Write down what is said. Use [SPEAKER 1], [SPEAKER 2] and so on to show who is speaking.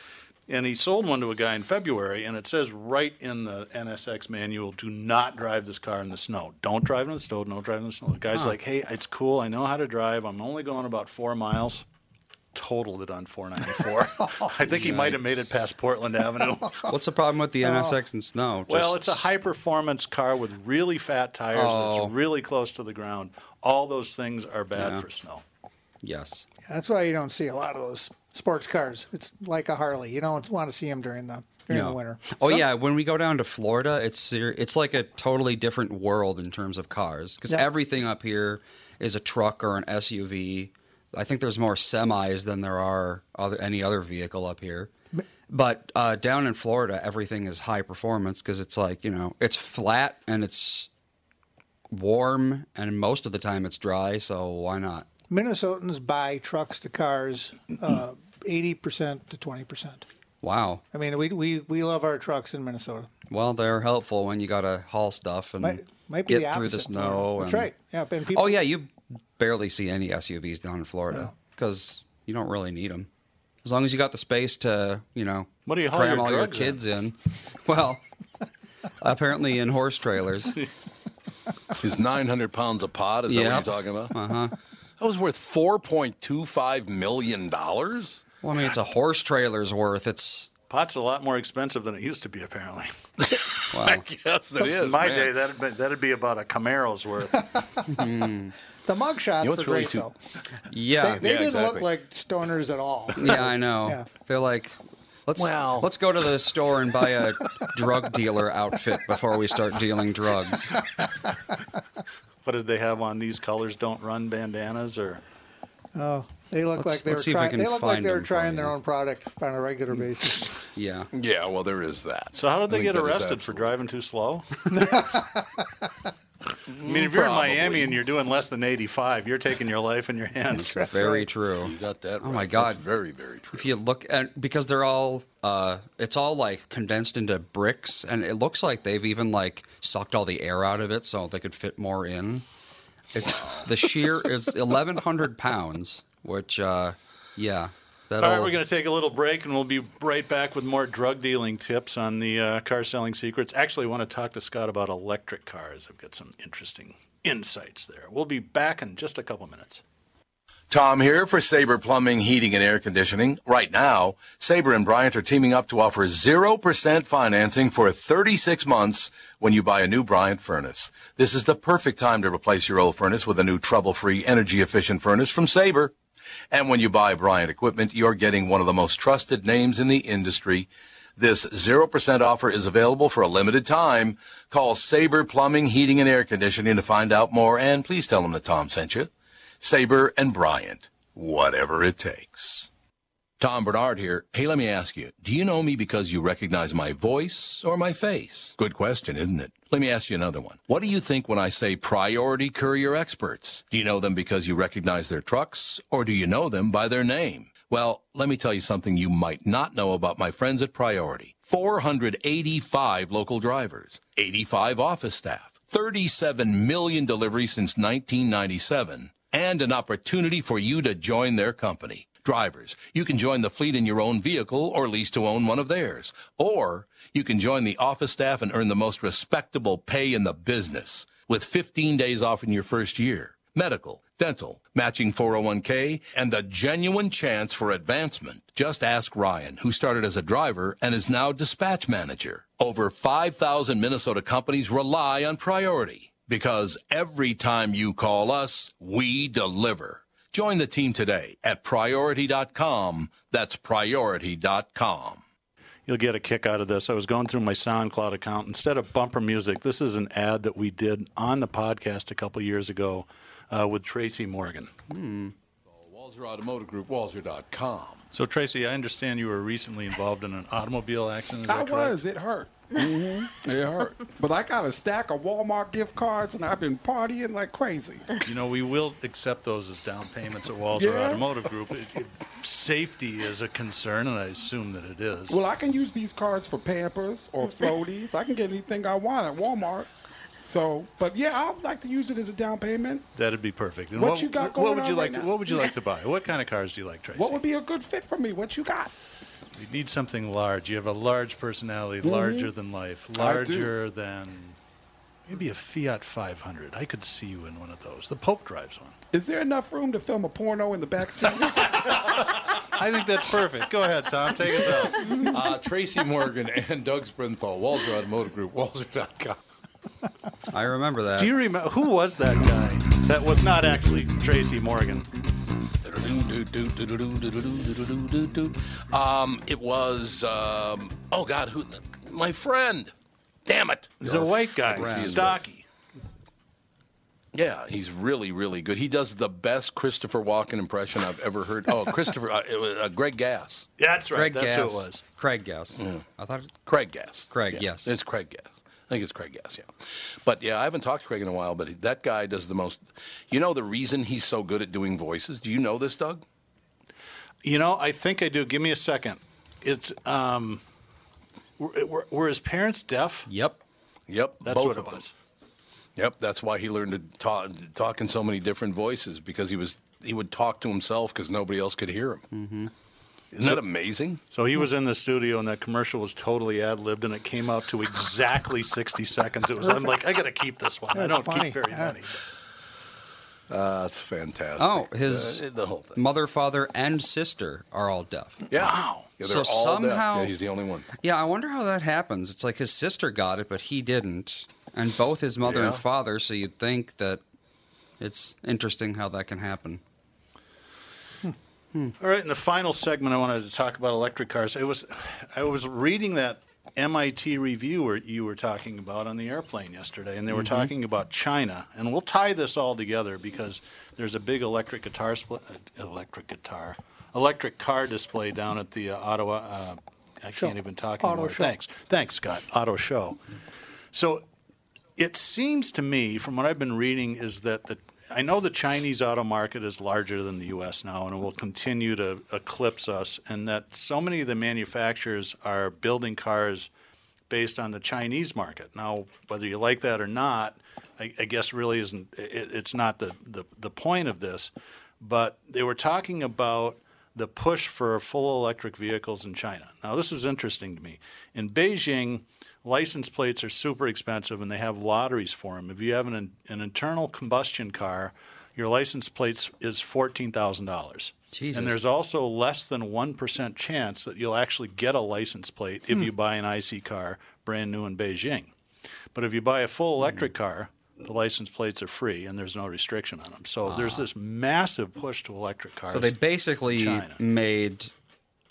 [SPEAKER 1] And he sold one to a guy in February, and it says right in the NSX manual, "Do not drive this car in the snow. Don't drive in the snow. Don't drive in the snow." The guy's like, "Hey, it's cool. I know how to drive. I'm only going about four miles." Totaled it on 494. I think he might have made it past Portland Avenue.
[SPEAKER 2] What's the problem with the. NSX and snow?
[SPEAKER 1] Well, it's a high performance car with really fat tires
[SPEAKER 2] Oh.
[SPEAKER 1] that's really close to the ground. All those things are bad
[SPEAKER 2] Yeah.
[SPEAKER 1] for snow.
[SPEAKER 2] yes.
[SPEAKER 3] that's why you don't see a lot of those sports cars. It's like a Harley. You don't want to see them during the during the winter.
[SPEAKER 2] Oh yeah, when we go down to Florida, it's it's like a totally different world in terms of cars because
[SPEAKER 3] Yeah.
[SPEAKER 2] everything up here is a truck or an SUV. I think there's more semis than there are other, any other vehicle up here. But uh, down in Florida, everything is high performance because it's like you know it's flat and it's warm and most of the time it's dry. So why not?
[SPEAKER 3] Minnesotans buy trucks to cars uh, eighty percent to twenty percent.
[SPEAKER 2] Wow.
[SPEAKER 3] I mean, we, we we love our trucks in Minnesota.
[SPEAKER 2] Well, they're helpful when you got to haul stuff and
[SPEAKER 3] Might, might be
[SPEAKER 2] get
[SPEAKER 3] the
[SPEAKER 2] through the snow.
[SPEAKER 3] That's
[SPEAKER 2] and-
[SPEAKER 3] right. Yeah, and people.
[SPEAKER 2] Oh yeah, you barely see any SUVs down in Florida because you don't really need them. As long as you got the space to, you know,
[SPEAKER 1] What do you haul
[SPEAKER 2] cram
[SPEAKER 1] your
[SPEAKER 2] all your
[SPEAKER 1] drugs in?
[SPEAKER 2] kids in. Well, apparently in horse trailers.
[SPEAKER 4] Is 900 pounds of pot? Is that what you're talking about?
[SPEAKER 2] Uh huh.
[SPEAKER 4] That was worth 4.25 million dollars.
[SPEAKER 2] Well, I mean, it's a horse trailer's worth. It's
[SPEAKER 1] Pot's a lot more expensive than it used to be, apparently.
[SPEAKER 2] wow.
[SPEAKER 4] Yes, it is.
[SPEAKER 1] In my
[SPEAKER 4] man.
[SPEAKER 1] day, that'd be, that'd be about a Camaro's worth.
[SPEAKER 3] The mug shots
[SPEAKER 4] You know
[SPEAKER 3] were
[SPEAKER 4] really
[SPEAKER 3] great
[SPEAKER 4] too-
[SPEAKER 3] though.
[SPEAKER 2] Yeah,
[SPEAKER 3] They, they
[SPEAKER 4] Yeah,
[SPEAKER 3] didn't
[SPEAKER 4] exactly.
[SPEAKER 3] look like stoners at all.
[SPEAKER 2] yeah, I know.
[SPEAKER 3] Yeah.
[SPEAKER 2] They're like, let's
[SPEAKER 4] Well-
[SPEAKER 2] let's go to the store and buy a drug dealer outfit before we start dealing drugs.
[SPEAKER 1] what did they have on these colors? Don't run bandanas or
[SPEAKER 3] Oh, they look
[SPEAKER 2] Let's-
[SPEAKER 3] like they were
[SPEAKER 2] let's see if we
[SPEAKER 3] trying. They look like they were
[SPEAKER 2] them for
[SPEAKER 3] trying
[SPEAKER 2] you.
[SPEAKER 3] their own product on a regular basis.
[SPEAKER 2] Yeah.
[SPEAKER 4] Yeah, well, there is that.
[SPEAKER 1] so. How did they get arrested for driving too slow? I mean, if you're in Miami and you're doing less than 85, you're taking your life in your hands.
[SPEAKER 2] That's Very true.
[SPEAKER 4] You got that. Right.
[SPEAKER 2] Oh my God.
[SPEAKER 4] That's very, very true.
[SPEAKER 2] If you look at because they're all uh it's all like condensed into bricks and it looks like they've even like sucked all the air out of it so they could fit more in. It's the sheer is eleven hundred pounds, which uh yeah. That'll,
[SPEAKER 1] All right, we're going to take a little break, and we'll be right back with more drug dealing tips on the uh, car selling secrets. Actually, I want to talk to Scott about electric cars. I've got some interesting insights there. We'll be back in just a couple minutes.
[SPEAKER 4] Tom here for Sabre Plumbing, Heating, and Air Conditioning. Right now, Sabre and Bryant are teaming up to offer 0% financing for 36 months when you buy a new Bryant furnace. This is the perfect time to replace your old furnace with a new trouble-free, energy-efficient furnace from Sabre. And when you buy Bryant equipment, you're getting one of the most trusted names in the industry. This 0% offer is available for a limited time. Call Sabre Plumbing, Heating, and Air Conditioning to find out more, and please tell them that Tom sent you. Sabre and Bryant, whatever it takes. Tom Barnard here. Hey, let me ask you, do you know me because you recognize my voice or my face? Good question, isn't it? Let me ask you another one. What do you think when I say priority courier experts? Do you know them because you recognize their trucks or do you know them by their name? Well, let me tell you something you might not know about my friends at Priority. 485 local drivers, 85 office staff, 37 million deliveries since 1997, and an opportunity for you to join their company. Drivers, you can join the fleet in your own vehicle or lease to own one of theirs. Or you can join the office staff and earn the most respectable pay in the business with 15 days off in your first year. Medical, dental, matching 401k, and a genuine chance for advancement. Just ask Ryan, who started as a driver and is now dispatch manager. Over 5,000 Minnesota companies rely on Priority because every time you call us, we deliver. Join the team today at priority.com. That's priority.com.
[SPEAKER 1] You'll get a kick out of this. I was going through my SoundCloud account. Instead of bumper music, this is an ad that we did on the podcast a couple years ago uh, with Tracy Morgan.
[SPEAKER 4] Walser Automotive Group, Walser.com.
[SPEAKER 1] So, Tracy, I understand you were recently involved in an automobile accident. Is
[SPEAKER 5] I
[SPEAKER 1] correct?
[SPEAKER 5] was. It hurt. Hmm It hurt. But I got a stack of Walmart gift cards, and I've been partying like crazy.
[SPEAKER 1] You know, we will accept those as down payments at Walser
[SPEAKER 5] Yeah?
[SPEAKER 1] Automotive Group. It, it, safety is a concern, and I assume that it is.
[SPEAKER 5] Well, I can use these cards for Pampers or floaties. I can get anything I want at Walmart. So, but yeah, I'd like to use it as a down payment.
[SPEAKER 1] That'd be perfect. And
[SPEAKER 5] What you got
[SPEAKER 1] What would you
[SPEAKER 5] on
[SPEAKER 1] like
[SPEAKER 5] right
[SPEAKER 1] to? What would you like to buy? What kind of cars do you like, Tracy?
[SPEAKER 5] What would be a good fit for me? What you got?
[SPEAKER 1] You need something large. You have a large personality,
[SPEAKER 5] Mhm.
[SPEAKER 1] larger than life, larger than maybe a Fiat 500. I could see you in one of those. The Pope drives one.
[SPEAKER 5] Is there enough room to film a porno in the back seat?
[SPEAKER 1] I think that's perfect. Go ahead, Tom. Take us out.
[SPEAKER 4] Uh, Tracy Morgan and Doug Sprinthal, Walser Automotive Group, Walser.com.
[SPEAKER 2] I remember that.
[SPEAKER 1] Do you remember who was that guy? That was not actually Tracy Morgan.
[SPEAKER 4] Um, it was, um, oh God, who? My friend. Damn it.
[SPEAKER 1] He's a white guy, stocky.
[SPEAKER 4] Yeah, he's really, really good. He does the best Christopher Walken impression I've ever heard. Oh, Christopher, uh, it was, uh, Greg Gass.
[SPEAKER 1] Yeah, That's right.
[SPEAKER 2] Craig
[SPEAKER 1] That's
[SPEAKER 2] Gass.
[SPEAKER 1] who it was.
[SPEAKER 2] Craig Gass. I thought
[SPEAKER 4] Craig Gass.
[SPEAKER 2] Craig,
[SPEAKER 4] Yeah,
[SPEAKER 2] yes.
[SPEAKER 4] It's Craig Gass. I think it's Craig Gass, yeah. But yeah, I haven't talked to Craig in a while, but he- that guy does the most. You know the reason he's so good at doing voices? Do you know this, Doug?
[SPEAKER 1] You know, I think I do. Give me a second. It's um, were, were, were his parents deaf?
[SPEAKER 2] Yep.
[SPEAKER 4] Yep.
[SPEAKER 1] That's
[SPEAKER 4] both
[SPEAKER 1] what
[SPEAKER 4] of
[SPEAKER 1] it
[SPEAKER 4] them.
[SPEAKER 1] was.
[SPEAKER 4] Yep, that's why he learned to talk, talk in so many different voices because he was he would talk to himself because nobody else could hear him. Mm-hmm. Isn't that amazing?
[SPEAKER 1] So he was in the studio, and that commercial was totally ad libbed, and it came out to exactly sixty seconds. It was. I'm like, I got to keep this one. I don't
[SPEAKER 3] funny.
[SPEAKER 1] keep very
[SPEAKER 3] Yeah.
[SPEAKER 1] many.
[SPEAKER 4] Uh, that's fantastic.
[SPEAKER 2] Oh, his
[SPEAKER 4] Uh, the whole thing.
[SPEAKER 2] mother, father, and sister are all deaf.
[SPEAKER 4] Yeah.
[SPEAKER 1] Wow.
[SPEAKER 4] Yeah,
[SPEAKER 2] So
[SPEAKER 4] they're all deaf.
[SPEAKER 2] somehow-
[SPEAKER 4] Yeah, he's the only one.
[SPEAKER 2] Yeah, I wonder how that happens. It's like his sister got it, but he didn't, and both his mother and father. So you'd think that it's interesting how that can happen.
[SPEAKER 1] All right, in the final segment, I wanted to talk about electric cars. It was, I was reading that MIT review you were talking about on the airplane yesterday, and they were talking about China, and we'll tie this all together because there's a big electric guitar split, uh, electric guitar, electric car display down at the uh, Ottawa. Uh, I
[SPEAKER 3] Show.
[SPEAKER 1] can't even talk
[SPEAKER 3] Auto
[SPEAKER 1] anymore.
[SPEAKER 3] show.
[SPEAKER 1] Thanks, thanks, Scott. Auto show. So it seems to me, from what I've been reading, is that the I know the Chinese auto market is larger than the U.S. now, and it will continue to eclipse us. And that so many of the manufacturers are building cars based on the Chinese market. Now, whether you like that or not, I, I guess really isn't. It, it's not the, the the point of this. But they were talking about the push for full electric vehicles in China. Now, this was interesting to me. In Beijing, license plates are super expensive and they have lotteries for them. If you have an, an internal combustion car, your license plates is $14,000.
[SPEAKER 2] Jesus.
[SPEAKER 1] And there's also less than 1% chance that you'll actually get a license plate if hmm. you buy an IC car brand new in Beijing. But if you buy a full electric hmm. car, the license plates are free and there's no restriction on them. So there's ah. this massive push to electric cars.
[SPEAKER 2] So they basically made